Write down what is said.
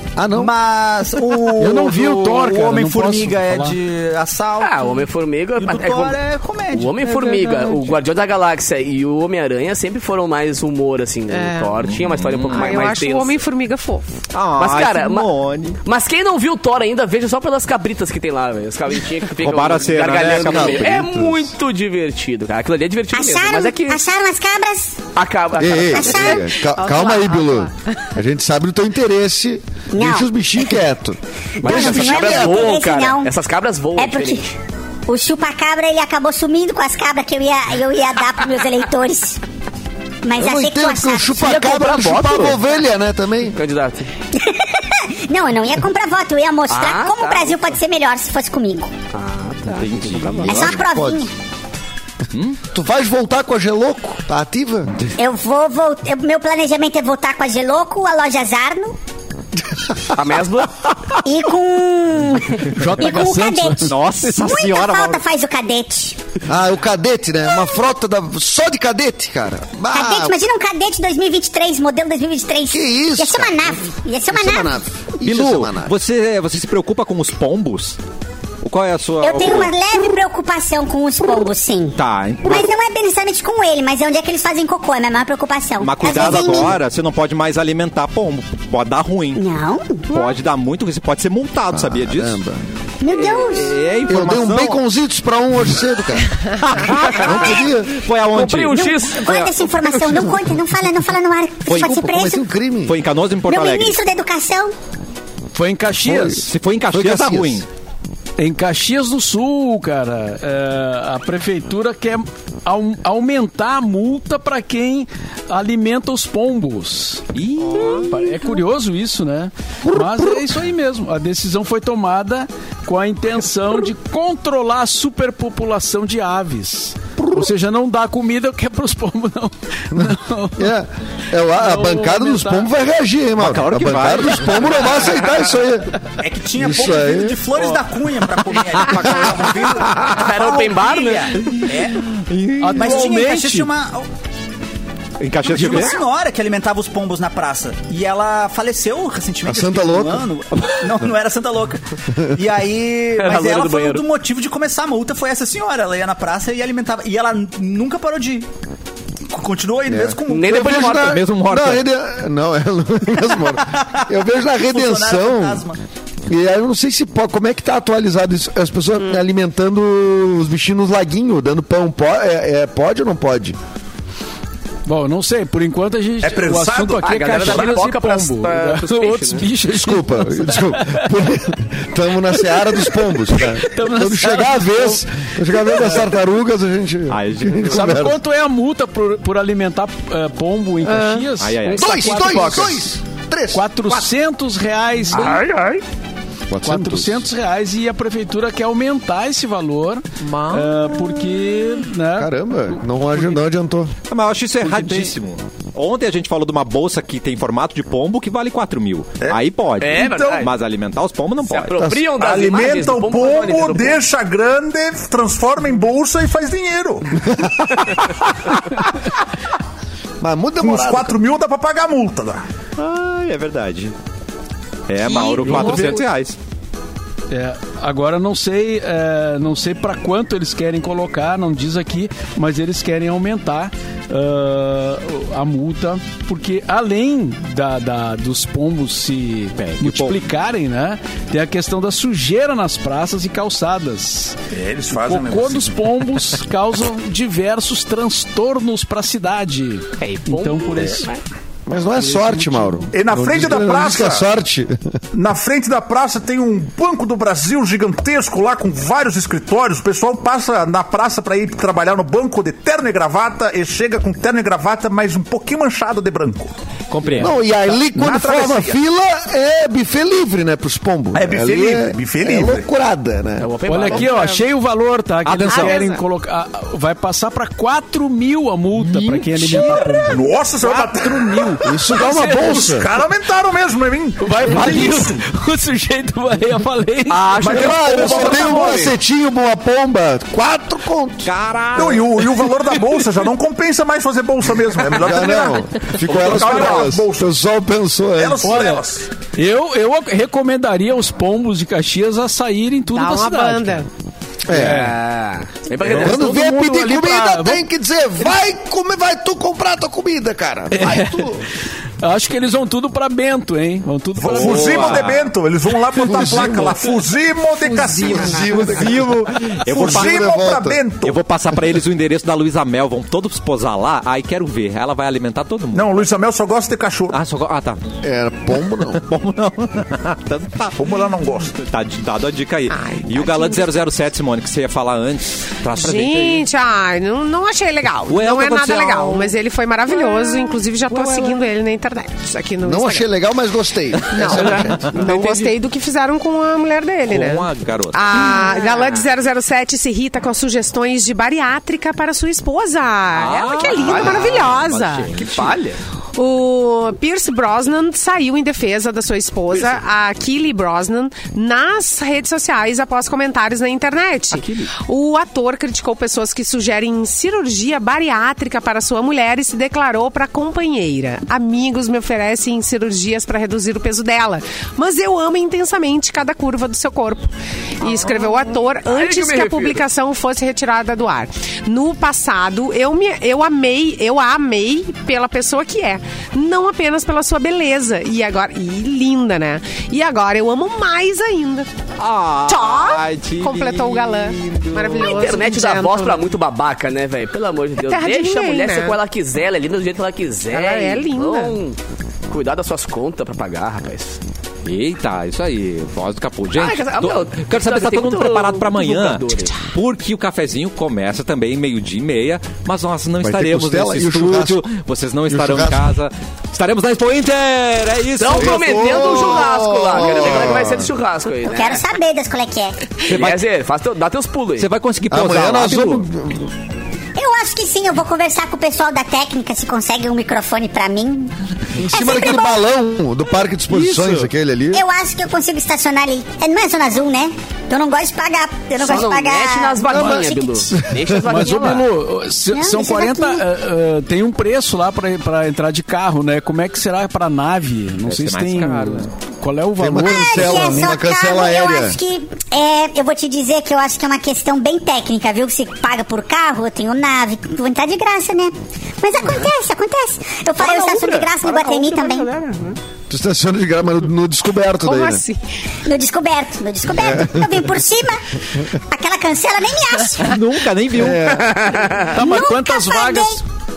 Ah, não. Mas o. Eu não vi o Thor, cara, O não Homem-Formiga posso é falar. de assalto. Ah, o Homem-Formiga. E do é, Thor como- é comédia. O Homem-Formiga, É o Guardião da Galáxia e o Homem-Aranha sempre foram mais humor, assim, né? É. O Thor tinha uma história um pouco Ah, mais, eu mais acho tensa. o Homem-Formiga fofo. Mas, Ai, cara, ma- Simone. mas quem não viu o Thor ainda, veja só pelas cabritas que tem lá, velho. As cabritinhas que ficam Roubaram a cena, né, gargalhando no meio. É cabritas. muito divertido, cara. Aquilo ali é divertido mesmo. Mas Acharam, é que acharam as cabras? acaba. Ei, ei, Acharam? ei, cal- calma aí, Bilu. A gente sabe do teu interesse. Deixa os bichinhos quietos. Mas Não, essas não é cabras meu voam, interesse, cara. não. Essas cabras voam. É porque diferente. o chupa-cabra ele acabou sumindo com as cabras que eu ia, eu ia dar pros meus eleitores. Mas Eu não achei que tu entendo porque o achaste. chupa-cabra comprar não moto? chupava ovelha, né, também? Tá Candidato. Não, eu não ia comprar voto, eu ia mostrar Ah, como tá. o Brasil pode ser melhor se fosse comigo. Tá, então Entendi. É só uma provinha. Pode. Hum? Tu vais voltar com a Geloco? Tá ativa? Eu vou voltar. Meu planejamento é voltar com a Geloco, a loja Zarno A mesma. e com. e com o cadete. Nossa Muita senhora, falta Mauro. faz o cadete. Ah, o cadete, né? Uma frota da... só de cadete, cara. Ah, Cadete, imagina um cadete 2023, modelo 2023. Que isso, Ia ser uma cara? nave. Ia ser uma isso é uma nave. nave. Isso é Bilu, uma nave. você, você se preocupa com os pombos? O qual é a sua. Eu tenho uma leve preocupação com os pombos, sim. Tá, hein? Mas não é necessariamente com ele, mas é onde é que eles fazem cocô, é a minha maior preocupação. Mas Às cuidado vezes em mim. agora, você não pode mais alimentar pombo. Pode dar ruim. Não. Pode dar muito ruim. Você pode ser multado, sabia disso? Meu Deus. É Eu dei informação. um baconzitos pra um hoje cedo, cara. Não queria. Foi aonde? Comprei um X. Guarda essa informação, não conta, não fala, não fala no ar. Foi- Você pode ser Cometi preso. um crime. Foi em Canoas ou em Porto Meu Alegre? ministro da educação. Foi em Caxias. Se foi em Caxias, Foi em tá Caxias. ruim. Em Caxias do Sul, cara, é, a prefeitura quer au- aumentar a multa para quem alimenta os pombos. Ih, É curioso isso, né? Mas é isso aí mesmo. A decisão foi tomada com a intenção de controlar a superpopulação de aves. Ou seja, não dá comida que é pros pombos, não. não. É, é lá, a Não bancada dos aumentar. pombos vai reagir, hein, mano? claro a que bancada vai. dos pombos não vai aceitar isso aí. É que tinha Isso pouco vidro aí. de flores da cunha pra comer ali. pra comer um vidro. Era open bar, né? É. Mas tinha, em Caxias Atualmente- tinha uma, em Caxias de tinha uma Goiás? senhora que alimentava os pombos na praça. E ela faleceu recentemente. A Santa acho que um Louca. ano. Não, não era Santa Louca. E aí... Era a mas loira ela do falou banheiro. do motivo de começar a multa foi essa senhora. Ela ia na praça e alimentava. E ela n- nunca parou de ir. C- Continua É. indo, mesmo com... Nem depois de vejo morta. na- é mesmo morta. na rede- Não, é mesmo morta. Eu vejo na Funcionário redenção. fantasma. E aí eu não sei se pode, como é que tá atualizado isso. As pessoas Hum. alimentando os bichinhos nos laguinhos, dando pão. po- é- é, pode ou não pode? Bom, não sei. Por enquanto a gente. É o prensado? assunto aqui Ah, a é galera dá Caxias e pipoca pras- pombo. pra- pros peixes, Outros né? bichos. Desculpa, desculpa. Estamos na seara dos pombos. Tá? na seara Quando chegar a dos vez, quando chegar a vez das tartarugas, a gente. Ai, gente. a gente Sabe conversa. quanto é a multa por, por alimentar eh, pombo em Caxias? Ai, ai, ai. Um Dois, saco de dois, pipocas. dois, três. 400 reais. hein? Quatrocentos. 400 reais e a prefeitura quer aumentar esse valor eh, porque né Caramba, não, adi- não adiantou. Ah, Mas eu acho isso erradíssimo. Ontem a gente falou de uma bolsa que tem formato de pombo que vale 4 mil. Aí pode. É verdade. mas alimentar os pombos não Se pode. apropriam das imagens Alimenta do né? o pombo, mas não alimenta pombo, o pombo. deixa grande, transforma em bolsa e faz dinheiro. Mas muda Com uns demorado. 4 mil dá pra pagar a multa. Dá. Ah, é verdade. É, Mauro, louco. 400 reais. É, agora não sei, é, não sei para quanto eles querem colocar, não diz aqui, mas eles querem aumentar ah, a multa, porque além da, da- dos pombos se É, e o multiplicarem, né, tem a questão da sujeira nas praças e calçadas. É, Eles O é um um fazem cocô dos pombos causam diversos transtornos para a cidade. É, e pombo, Então por né? isso. Mas não é sorte, Mauro. E na Não frente diz- da não diz praça? que é sorte. Na frente da praça tem um Banco do Brasil gigantesco lá com vários escritórios. O pessoal passa na praça pra ir trabalhar no banco de terno e gravata e chega com terno e gravata, mas um pouquinho manchado de branco. É. Compreendo. Não, e ali quando forma travessia. fila é buffet livre, né, pros pombos. É buffet Ali livre, buffet É livre. loucurada, né? É o open Olha bar. aqui, ó, achei o valor, tá? Que eles Atenção. querem colocar. ah, Vai passar pra 4 mil a multa pra quem alimentar pombo. Nossa, senhora, tá mil. Isso dá uma os bolsa. caras aumentaram mesmo, não é mim? Vai valer isso. Ah, O sujeito vai à falência. Acho Mas que claro, o só pombo tem um tá bom, hein? macetinho, boa pomba, quatro contos. Caralho. Não, e, o, e o valor da bolsa já não compensa mais fazer bolsa mesmo. É melhor Já terminar. não. Ficou elas por Calma, elas. O bolsa. pessoal pensou é. Elas antes. por elas. Eu, eu recomendaria aos pombos de Caxias a saírem tudo Dá da Tá uma cidade. banda. cara. É. Vem pra cá. Quando todo vier mundo pedir ali pra- comida, vamos- tem que dizer, vai comer, vai tu comprar tua comida, cara. Vai tu. Acho que eles vão tudo pra Bento, hein? Vão tudo pra Bento. Fuzimo de Bento. Eles vão lá botar a placa lá. Fuzimo de Cacias. Fuzilo. Eu vou, Fuzilo. passar, Fuzimo pra volta. Bento. eu vou passar pra eles o endereço da Luísa Mel. Vão todos posar lá. Aí quero ver. Ela vai alimentar todo mundo. Não, o Luiz Amel só gosta de cachorro. Ah, só... go- ah tá. É, pombo não. Como não? Tanto Ah. tá. Como ela não gosta. Tá d- dado a dica aí. e o galã de 007, Simone, que você ia falar antes, traz pra gente. aí. Gente, ai, não, não achei legal. Ué, o não que é nada aconteceu? legal, mas ele foi maravilhoso. Inclusive, já tô seguindo ele na internet. Aqui no Não Instagram. achei legal, mas gostei. Essa é a verdade. Não, não gostei do que fizeram com a mulher dele, né? Com a garota. A galã de 007 se irrita com as sugestões de bariátrica para sua esposa. Ela que é linda, maravilhosa. Que palha. O Pierce Brosnan saiu em defesa da sua esposa, a Kylie Brosnan, nas redes sociais após comentários na internet. O ator criticou pessoas que sugerem cirurgia bariátrica para sua mulher e se declarou para a companheira. Amigos me oferecem cirurgias para reduzir o peso dela, mas eu amo intensamente cada curva do seu corpo. E escreveu o ator antes me que a refiro. publicação publicação fosse retirada do ar. No passado, eu me eu amei, eu a amei pela pessoa que é, não apenas pela sua beleza. E agora, e linda, né? E agora eu amo mais ainda. Ah, Tchau! que Completou o galã. A Maravilhoso. internet um dá voz pra gentleman. muito babaca, né, velho? Pelo amor de Deus. terra de Deixa a ninguém, mulher ser né? como ela quiser, ela é linda do jeito que ela quiser. Ela é e linda. vão Cuidar das suas contas pra pagar, rapaz. Eita, isso aí, voz do capô. Gente, Ah, tô- meu, quero saber se tá tem todo mundo muito- preparado pra muito amanhã. jogador. Porque o cafezinho começa também meio-dia e meia, mas nós não Vai ter estaremos costela nesse e o estúdio, churrasco. vocês não o estarão em churrasco. casa. Estaremos na Expo Inter, é isso. Estão aí. prometendo um churrasco lá. Quero ver como é que vai ser esse churrasco aí, né? Quero saber das qual é que é. Eliezer, faz teu, dá teus pulos aí. Você vai conseguir posar Amanhã lá, nós Bilu? vamos. Eu acho que sim, eu vou conversar com o pessoal da técnica se consegue um microfone pra mim. Em cima daquele balão do Parque de Exposições, Isso. aquele ali. Eu acho que eu consigo estacionar ali. É, não é zona azul, né? Eu não gosto de pagar. Eu não Só gosto não de pagar. mexe nas é vaguinhas, ticket. Bilu. Deixa as Mas, vaguinhas ô, lá. Bilu, se- Não, são deixa eu 40. aqui. eh, ah, ah, tem um preço lá pra, pra entrar de carro, né? Como é que será pra nave? Não Deve ser sei se mais tem. caro, né? Qual é o Tem um uma valor? Ah, se é cancela, só uma cancela carro, Eu aérea. acho que. é, eu vou te dizer que eu acho que é uma questão bem técnica, viu? Que se paga por carro, eu tenho nave, vou entrar de graça, né? Mas acontece, acontece. Eu falei, eu estaciono de graça no Guatemi também. Tu estaciona de graça, mas no, no descoberto Como daí, né? assim? No descoberto, no É. descoberto. Eu vim por cima, aquela cancela nem me acha. Nunca nem viu. É. Tá, mas Nunca quantas paguei. vagas.